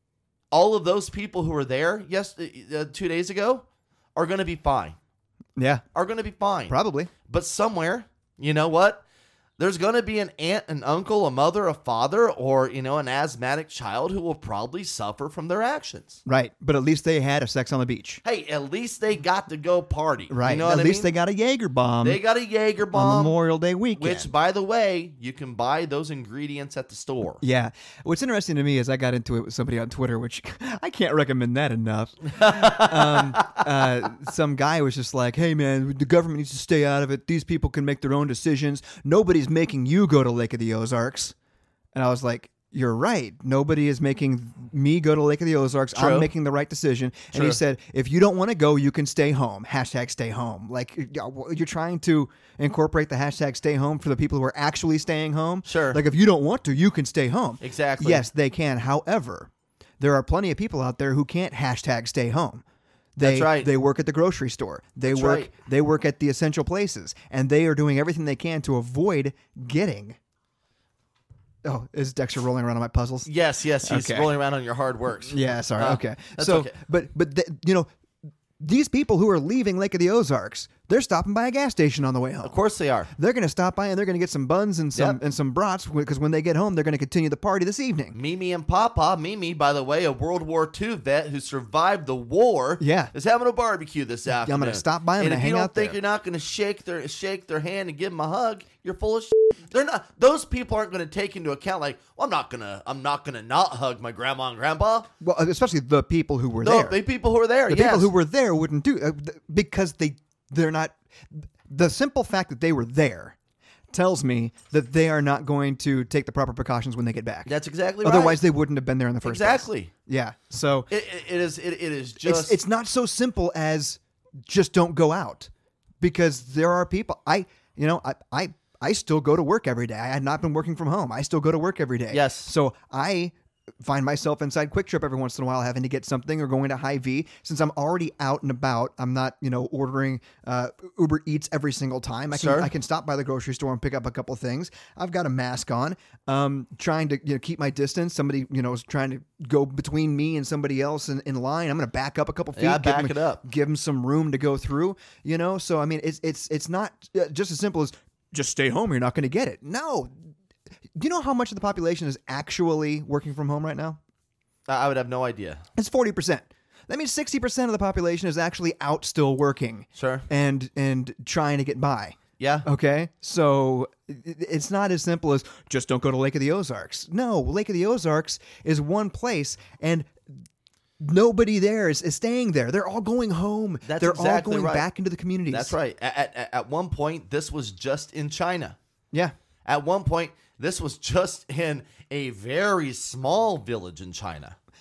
all of those people who were there yes uh, 2 days ago are going to be fine. Yeah. Are going to be fine. Probably. But somewhere, you know what? There's going to be an aunt, an uncle, a mother, a father, or, you know, an asthmatic child who will probably suffer from their actions. Right. But at least they had a sex on the beach. Hey, at least they got to go party. Right. You know at what least I mean? they got a Jaeger bomb They got a Jaeger on bomb, Memorial Day weekend. which, by the way, you can buy those ingredients at the store. Yeah. What's interesting to me is I got into it with somebody on Twitter, which I can't recommend that enough. um, uh, some guy was just like, hey, man, the government needs to stay out of it. These people can make their own decisions. Nobody's making you go to Lake of the Ozarks. And I was like, you're right. Nobody is making me go to Lake of the Ozarks. True. I'm making the right decision. And he True. said, if you don't want to go, you can stay home. Hashtag stay home. Like, you're trying to incorporate the hashtag stay home for the people who are actually staying home. Sure. Like, if you don't want to, you can stay home. Exactly. Yes, they can. However, there are plenty of people out there who can't hashtag stay home. They, That's right. They work at the grocery store. They That's work. right. They work at the essential places, and they are doing everything they can to avoid getting. Oh, is Dexter rolling around on my puzzles? Yes, yes, he's Okay. rolling around on your hard works. Yeah, sorry. Uh, okay. that's So, okay. but but th- you know, these people who are leaving Lake of the Ozarks, they're stopping by a gas station on the way home. Of course they are. They're going to stop by and they're going to get some buns and some Yep. and some brats because when they get home, they're going to continue the party this evening. Mimi and Papa. Mimi, by the way, a World War II vet who survived the war, Yeah. is having a barbecue this afternoon. gonna stop by, I'm and gonna if hang you don't out think there. you're not going to shake their shake their hand and give them a hug, you're full of. Shit. They're not. Those people aren't going to take into account. Like, well, I'm not gonna. I'm not gonna not hug my grandma and grandpa. Well, uh, especially the people who were No, there. the people who are there. the yes. people who were there wouldn't do uh, th- because they they're not the simple fact that they were there tells me that they are not going to take the proper precautions when they get back. That's exactly right. Otherwise, they wouldn't have been there in the first place. exactly. Yeah. So It, it, it is. It, it is just. it's it's not so simple as just don't go out because there are people I you know I I I still go to work every day. I had not been working from home. I still go to work every day. Yes. So I find myself inside Quick Trip every once in a while having to get something or going to High V since I'm already out and about. I'm not, you know, ordering uh, Uber Eats every single time. I can Sure. I can stop by the grocery store and pick up a couple things. I've got a mask on. Um trying to, you know, keep my distance. Somebody, you know, is trying to go between me and somebody else in, in line. I'm going to back up a couple feet, Yeah, give 'em back a- it up. give them some room to go through, you know? So I mean, it's it's it's not uh, just as simple as just stay home, you're not going to get it. No. Do you know how much of the population is actually working from home right now? I I would have no idea. It's forty percent. That means sixty percent of the population is actually out still working, Sure. and and trying to get by. Yeah. Okay, so i- i- it's not as simple as just don't go to Lake of the Ozarks. No, Lake of the Ozarks is one place, and nobody there is, is staying there. They're all going home. That's They're exactly all going right. back into the communities. That's right. At, at- at, at one point, this was just in China. Yeah, At one point, this was just in a very small village in China.